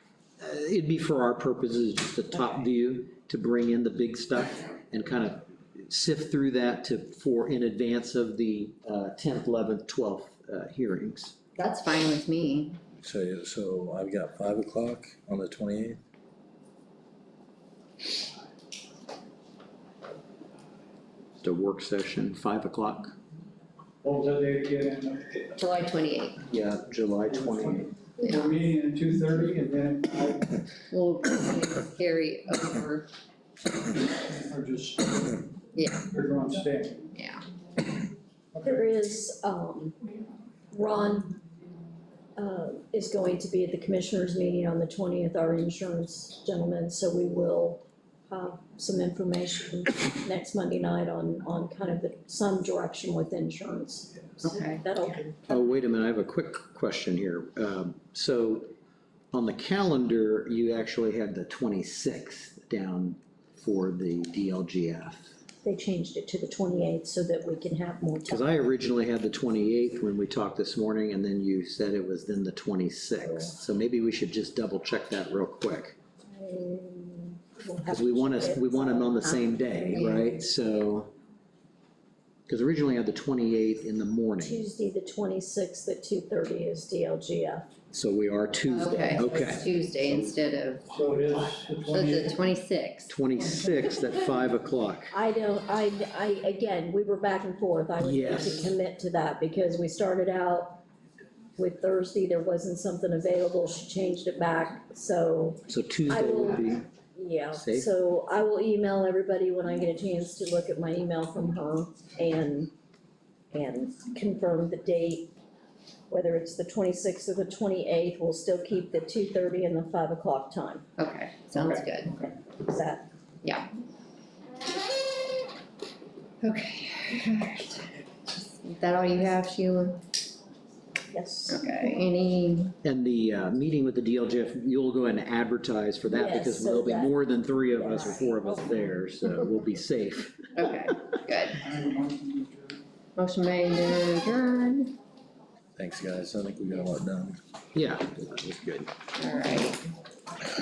Uh, It'd be for our purposes, just a top view to bring in the big stuff and kind of sift through that to, for, in advance of the uh, tenth, eleventh, twelfth uh, hearings. that's fine with me. So, so I've got five o'clock on the twenty-eighth, The work session, five o'clock. What was that date again? July twenty-eighth, Yeah, July twenty. 28th. We're meeting at two thirty and then I, we'll carry over, or just, yeah, we're going to stay. yeah. There is, um, Ron, uh, is going to be at the commissioners meeting on the twentieth, our insurance gentleman, so we will have some information next Monday night on, on kind of the, some direction with insurance. So Okay. That'll, Oh, wait a minute, I have a quick question here. Um, So on the calendar, you actually had the twenty-sixth down for the DLGF. they changed it to the twenty-eighth so that we can have more Because time. I originally had the twenty-eighth when we talked this morning, and then you said it was then the twenty-sixth. So maybe we should just double check that real quick, because we want us, we want them on the same day, right? So, because originally I had the twenty-eighth in the morning, Tuesday, the twenty-sixth at two thirty is DLGF. so we are Okay, Tuesday, so it's okay. Tuesday instead of, So it is the so it's twenty, the twenty-sixth, Twenty-sixth at five o'clock. I don't, I, I, again, we were back and forth, I was going Yes. to commit to that, because we started out with Thursday, there wasn't something available, she changed it back, so, So Tuesday would be, yeah. Safe. So I will email everybody when I get a chance to look at my email from her and, and confirm the date. Whether it's the twenty-sixth or the twenty-eighth, we'll still keep the two-thirty and the five o'clock time, okay, sounds good, is that, okay. alright. Is that all you have, Sheila? yes? Okay, any, and the uh, meeting with the DLGF, you'll go and advertise for that, Yes, because so there'll be that- more than three of us or Yes. four of us there, so we'll be safe. okay, good. I have a motion to adjourn. Motion made and adjourned, thanks guys, I think we got a lot done. Yeah, that was good. all right.